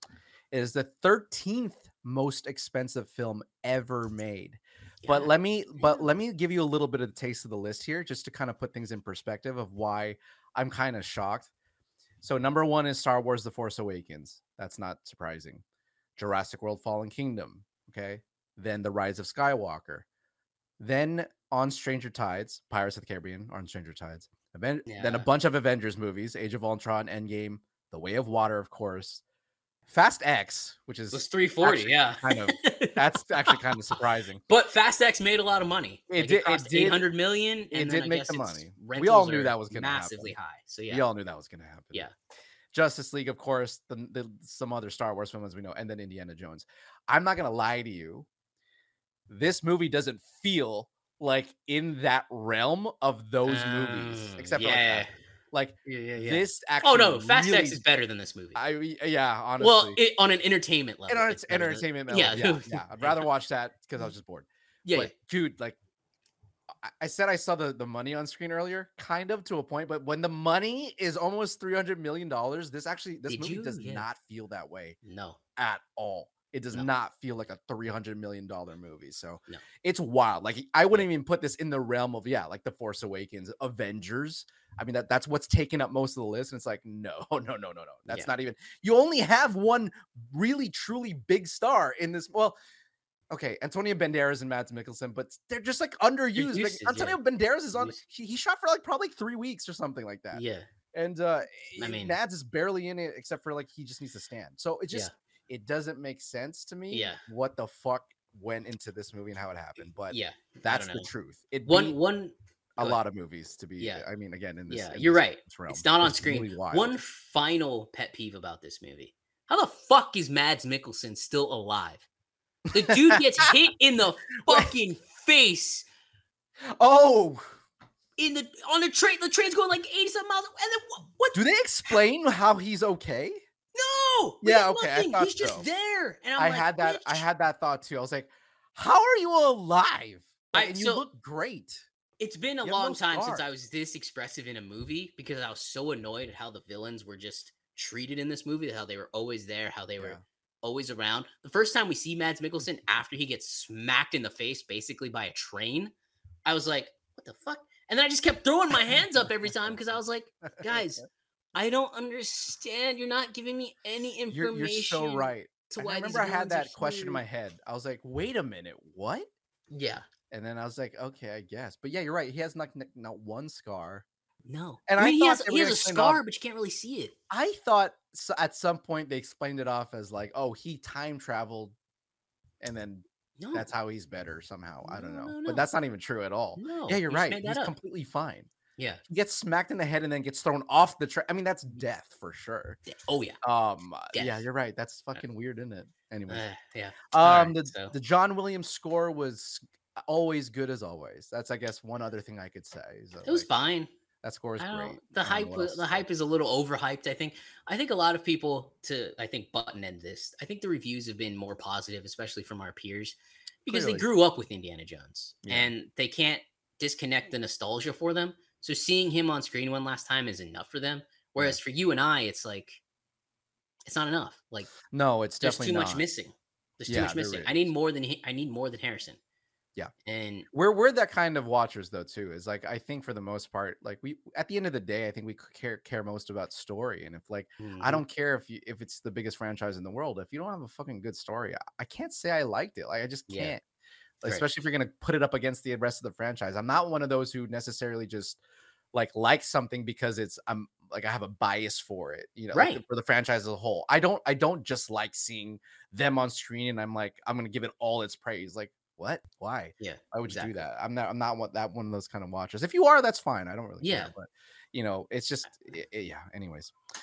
it is the 13th most expensive film ever made but let me but yeah. let me give you a little bit of the taste of the list here just to kind of put things in perspective of why i'm kind of shocked so number one is star wars the force awakens. That's not surprising. Jurassic world fallen kingdom okay? Then the rise of skywalker. Then on stranger tides pirates of the caribbean on stranger tides. Aven- then a bunch of avengers movies age of ultron endgame the way of water of course fast x which is It was 340, actually yeah. kind of- that's actually kind of surprising but Fast X made a lot of money. It Like, it, did- it cost did- 800 million and it did I make the money. We all knew that was gonna happen. massively high. So yeah. We all knew that was going to happen. Yeah. Justice League, of course, the, the some other Star Wars films we know, and then Indiana Jones. I'm not going to lie to you. This movie doesn't feel like in that realm of those movies, Um, except for yeah. like, like yeah, yeah, yeah. this. Oh, actually, Oh no, Fast really, X is better than this movie. I yeah, honestly. well, it, on an entertainment level. and on it's better than- entertainment level, Yeah, yeah, yeah, I'd rather watch that because I mm-hmm. was just bored. yeah, but dude, like I- I said, I saw the the money on screen earlier, kind of to a point. But when the money is almost three hundred million dollars, this actually this Did movie you? does Yeah. not feel that way. No. at all. It does No. not feel like a three hundred million dollar movie. So No. it's wild. Like I wouldn't even put this in the realm of yeah, like the Force Awakens, Avengers. I mean that that's what's taking up most of the list. And it's like no, no, no, no, no. That's Yeah. not even. You only have one really truly big star in this. Well. Okay, Antonio Banderas and Mads Mikkelsen, but they're just like underused. Like, uses, yeah. Antonio Banderas is on. He, he shot for like probably three weeks or something like that. Yeah. And uh I I mean- Mads is barely in it except for like he just needs to stand. So it just it doesn't make sense to me Yeah. what the fuck went into this movie and how it happened. But Yeah. that's the truth. It One one a lot of movies to be Yeah. I mean again in this Yeah, in you're this- right. realm. It's not on It's screen. really. One final pet peeve about this movie. How the fuck is Mads Mikkelsen still alive? The dude gets hit in the fucking face Oh, in the on the train. The train's going like 80 something miles. And then what? what do they explain how he's okay? No. Yeah, okay, I nothing. thought He's just there. And I'm i like, had that I had that thought too. I was like, how are you alive? I- and you so- look great. It's been a You have no long time since. I was this expressive in a movie because I was so annoyed at how the villains were just treated in this movie, how they were always there, how they were always around. The first time we see Mads Mikkelsen after he gets smacked in the face basically by a train, I was like, what the fuck? And then I just kept throwing my hands up every time because I was like, guys, I don't understand. You're not giving me any you're, information. you're so right. To why I remember I had that question in my head. I was like, wait a minute, what? Yeah. And then I was like, okay, I guess. But yeah, you're right. He has not, not one scar. No. And I I mean, he has, he has a it off- scar, but you can't really see it. I thought s at some point they explained it off as like, oh, he time traveled, and then No. that's how he's better somehow. I don't know, no, no. but that's not even true at all. No. yeah, you're right. He's completely fine. Yeah. He gets smacked in the head and then gets thrown off the train. I mean, that's death for sure. Yeah. Oh yeah. Um, uh, yeah, you're right. That's fucking weird, isn't it? Anyway, Uh, yeah. um, alright, the so- the John Williams score was always good as always. That's I guess one other thing I could say. That, It was like, fine. That score is great. The I don't know hype, what wa- else to the hype is a little overhyped. I think. I think a lot of people to, I think, button end this. I think the reviews have been more positive, especially from our peers, because Clearly. they grew up with Indiana Jones Yeah. and they can't disconnect the nostalgia for them. So seeing him on screen one last time is enough for them. Whereas for you and I, it's like, it's not enough. Like No, it's there's definitely too not. much missing. There's too Yeah, much there missing. I need more than I need more than Harrison. Yeah. And We're we're that kind of watchers though too. Is like I think for the most part, like we at the end of the day, I think we care care most about story. And if like I mhm. don't care if you if it's the biggest franchise in the world, if you don't have a fucking good story, I, I can't say I liked it. Like I just can't. Right. especially if you're gonna put it up against the rest of the franchise. I'm not one of those who necessarily just like like something because it's I'm like I have a bias for it, you know, like, for the franchise as a whole. I don't I don't just like seeing them on screen and I'm like I'm gonna give it all its praise. Like what? Why? Yeah. Why would exactly. you do that? I'm not I'm not one that one of those kind of watchers. If you are, that's fine. I don't really Yeah. care. But you know, it's just i- i- yeah. Anyways.